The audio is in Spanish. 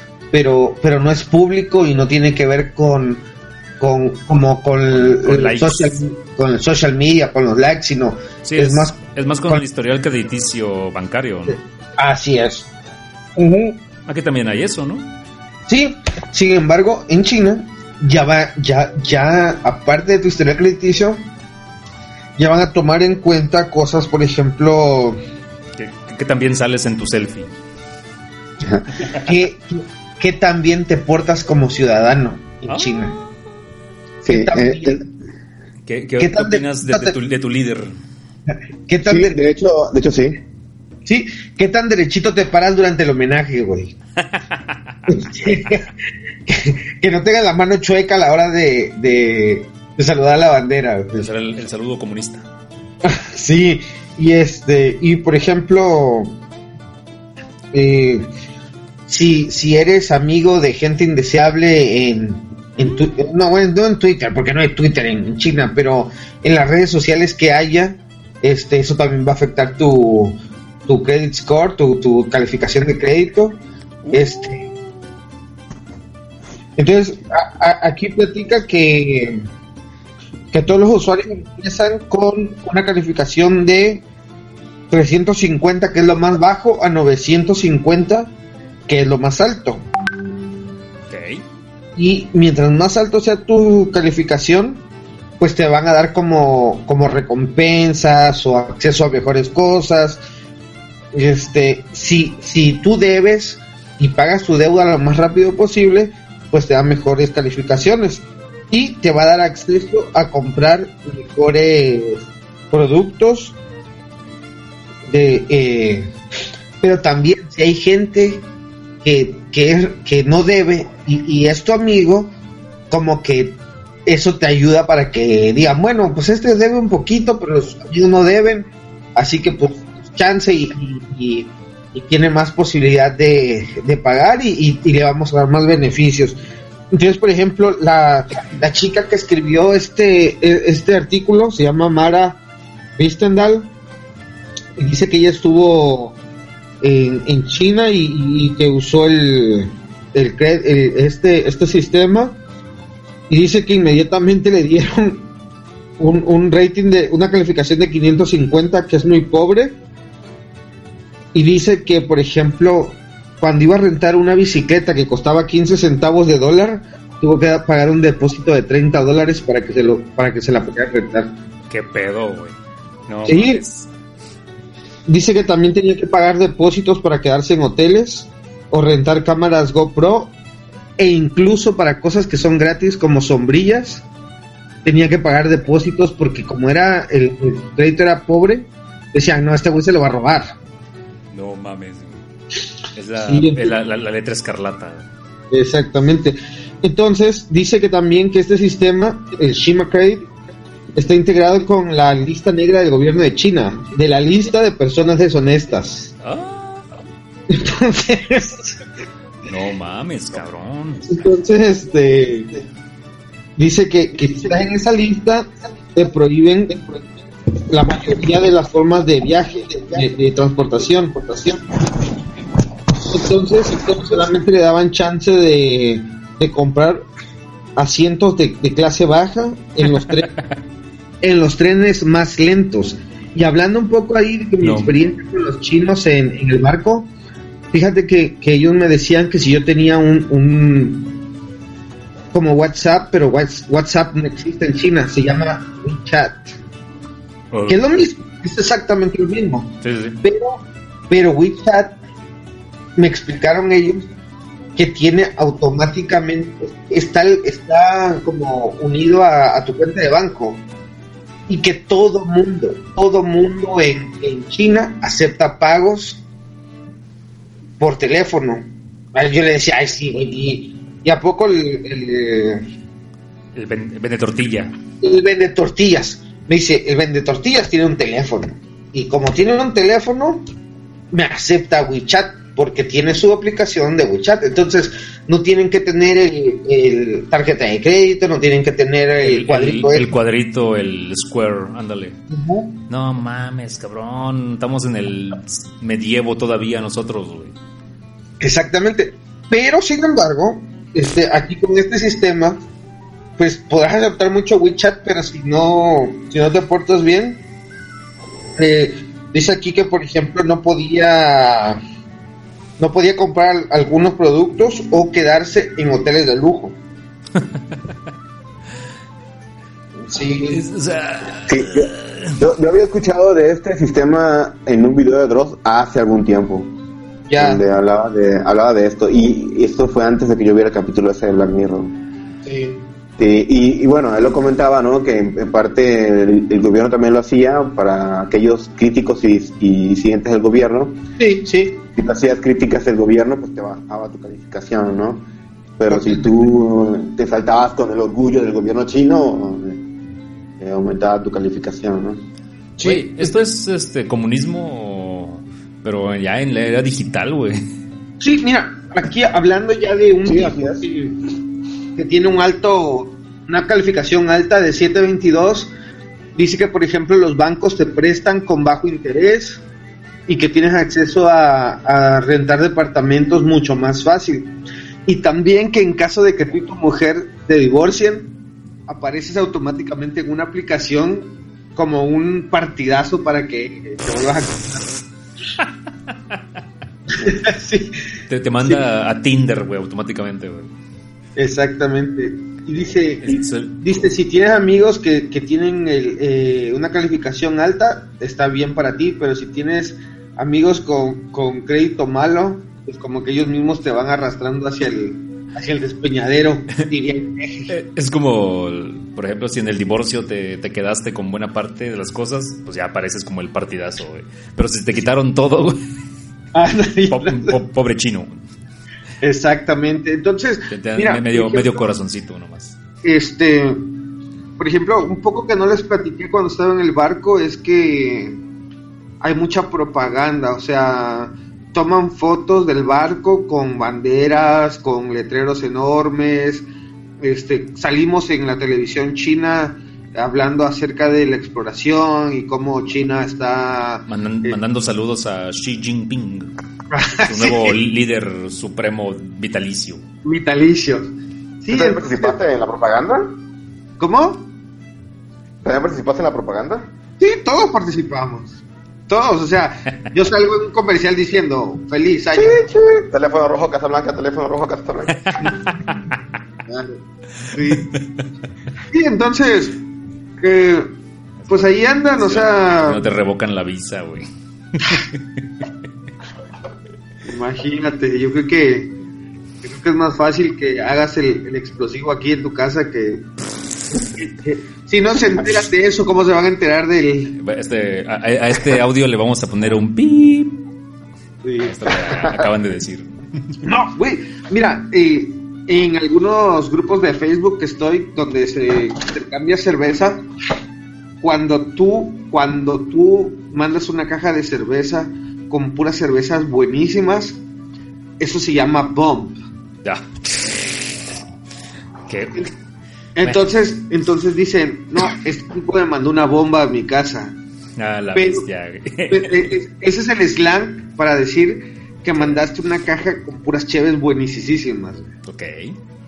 pero pero no es público y no tiene que ver con con como con, Con el social, con el social media, con los likes, sino Sí, es es, más es más con con- el historial crediticio bancario, ¿no? Así es. Ujú. Aquí también hay eso, ¿no? Sí, sin embargo, en China ya va, ya, ya, aparte de tu historial crediticio, ya van a tomar en cuenta cosas, por ejemplo, Que, que también sales en tu selfie. que, que también te portas como ciudadano en Ah. China. Sí, ¿Qué tan eh, eh, ¿Qué, qué ¿Qué tan de- opinas de, de tu, de tu líder? ¿Qué sí, de- de hecho, de hecho sí. Sí, ¿Qué tan derechito te paras durante el homenaje, güey? que no tengas la mano chueca a la hora de, de, de saludar a la bandera. güey. El, el saludo comunista. Sí, y este, y por ejemplo, eh, si, si eres amigo de gente indeseable en, en no, bueno, no en Twitter, porque no hay Twitter en, China, pero en las redes sociales que haya, este, eso también va a afectar tu, tu credit score, tu, tu calificación de crédito. Este, entonces, aquí platica que, que todos los usuarios empiezan con una calificación de 350, que es lo más bajo, a 950, que es lo más alto. Y mientras más alto sea tu calificación, pues te van a dar como, como recompensas o acceso a mejores cosas. Este, si, si tú debes y pagas tu deuda lo más rápido posible, pues te dan mejores calificaciones. Y te va a dar acceso a comprar mejores productos de eh, pero también si hay gente que, que, que no debe y, y, es tu amigo como que eso te ayuda para que digan bueno pues este debe un poquito pero los amigos no deben así que pues chance y, y, tiene más posibilidad de, pagar y, le vamos a dar más beneficios. Entonces por ejemplo la, chica que escribió este este artículo se llama Mara Vistendal dice que ella estuvo en, China y, que usó el, este, este sistema. Y dice que inmediatamente le dieron un, un, rating de una calificación de 550 que es muy pobre y dice que por ejemplo cuando iba a rentar una bicicleta que costaba 15 centavos de dólar tuvo que pagar un depósito de 30 dólares para que se lo para que se la pudiera rentar. Qué pedo güey. No sí, Dice que también tenía que pagar depósitos para quedarse en hoteles o rentar cámaras GoPro e incluso para cosas que son gratis como sombrillas. Tenía que pagar depósitos porque como era el, crédito era pobre decían no este güey se lo va a robar mames es la, la letra escarlata exactamente entonces dice que también que este sistema el Shima Credit está integrado con la lista negra del gobierno de China, de la lista de personas deshonestas. Ah. Entonces. No mames, cabrón. Entonces, este. Dice que, que si estás en esa lista, te prohíben la mayoría de las formas de viaje, de, transportación. Entonces, solamente le daban chance de, de comprar asientos de, de clase baja en los en los trenes más lentos. Y hablando un poco ahí de mi experiencia con los chinos en, el barco, fíjate que, ellos me decían que si yo tenía un, como WhatsApp, pero WhatsApp no existe en China, se llama WeChat. Que es lo mismo, es exactamente lo mismo. Pero, pero WeChat, me explicaron ellos que tiene automáticamente, está, está como unido a tu cuenta de banco y que todo mundo, todo mundo en, en China acepta pagos por teléfono. Yo le decía, ay, sí, y, a poco el. El, el vende tortilla. El vende tortillas. Me dice, el vende tortillas tiene un teléfono. Y como tiene un teléfono, me acepta WeChat porque tiene su aplicación de WeChat. Entonces, no tienen que tener el, tarjeta de crédito, no tienen que tener el, cuadrito. El, cuadrito, el square, ándale. No mames, cabrón. Estamos en el medievo todavía nosotros, güey. Exactamente. Pero, sin embargo, este, aquí con este sistema, pues podrás aceptar mucho WeChat, pero si no, si no te portas bien, eh, dice aquí que, por ejemplo, no podía no podía comprar algunos productos o quedarse en hoteles de lujo. sí. yo, había escuchado de este sistema en un video de Dross hace algún tiempo. Ya. Donde hablaba de, hablaba de esto. Y esto fue antes de que yo viera el capítulo ese de Black Mirror. Sí. Y, bueno, él lo comentaba, ¿no? Que en, parte el, gobierno también lo hacía para aquellos críticos y, y siguientes del gobierno. Sí, sí si hacías críticas del gobierno, pues te bajaba tu calificación, ¿no? Pero si tú te faltabas con el orgullo del gobierno chino, eh, aumentaba tu calificación, ¿no? Sí, esto es este comunismo, pero ya en la era digital, güey. Sí, mira, aquí hablando ya de un tipo, que tiene un alto, una calificación alta de 722, dice que por ejemplo los bancos te prestan con bajo interés y que tienes acceso a, a rentar departamentos mucho más fácil. Y también que en caso de que tú y tu mujer te divorcien, apareces automáticamente en una aplicación como un partidazo para que te vuelvas a sí. te, te, manda a Tinder, güey, automáticamente, güey. Exactamente. Y dice, dice, si tienes amigos que, que tienen el, eh, una calificación alta, está bien para ti, pero si tienes amigos con, con crédito malo, pues como que ellos mismos te van arrastrando hacia el, hacia el despeñadero. es como, por ejemplo, si en el divorcio te, te, quedaste con buena parte de las cosas, pues ya apareces como el partidazo, güey. Pero si te quitaron todo, güey. Ah, pobre chino. Exactamente. Entonces, mira, medio, medio corazoncito nomás. Este, por ejemplo, un poco que no les platiqué cuando estaba en el barco es que hay mucha propaganda, o sea, toman fotos del barco con banderas, con letreros enormes. Este, salimos en la televisión china hablando acerca de la exploración y cómo China está eh, mandando saludos a Xi Jinping, su nuevo líder supremo vitalicio. Vitalicio. Sí, ¿Tú participaste en la propaganda? ¿Cómo? ¿También participaste en la propaganda? Sí, todos participamos. Todos, o sea, yo salgo en un comercial diciendo feliz año. Sí, sí. Teléfono rojo Casablanca, teléfono rojo Casablanca. sí. Y entonces, que pues ahí andan, o sea. No te revocan la visa, güey. Imagínate, yo creo que yo creo que es más fácil que hagas el, explosivo aquí en tu casa que, si no se enteran de eso, ¿cómo se van a enterar del este, a, este audio le vamos a poner un pip? Sí. Esto que acaban de decir. No, güey, mira, eh, en algunos grupos de Facebook que estoy donde se intercambia cerveza, cuando tú, cuando tú mandas una caja de cerveza con puras cervezas buenísimas, eso se llama bomb. Ya. Entonces, entonces dicen, no, este tipo me mandó una bomba a mi casa. Ah, la bestia. E, e, ese es el slang para decir que mandaste una caja con puras cheves buenísimas. Ok.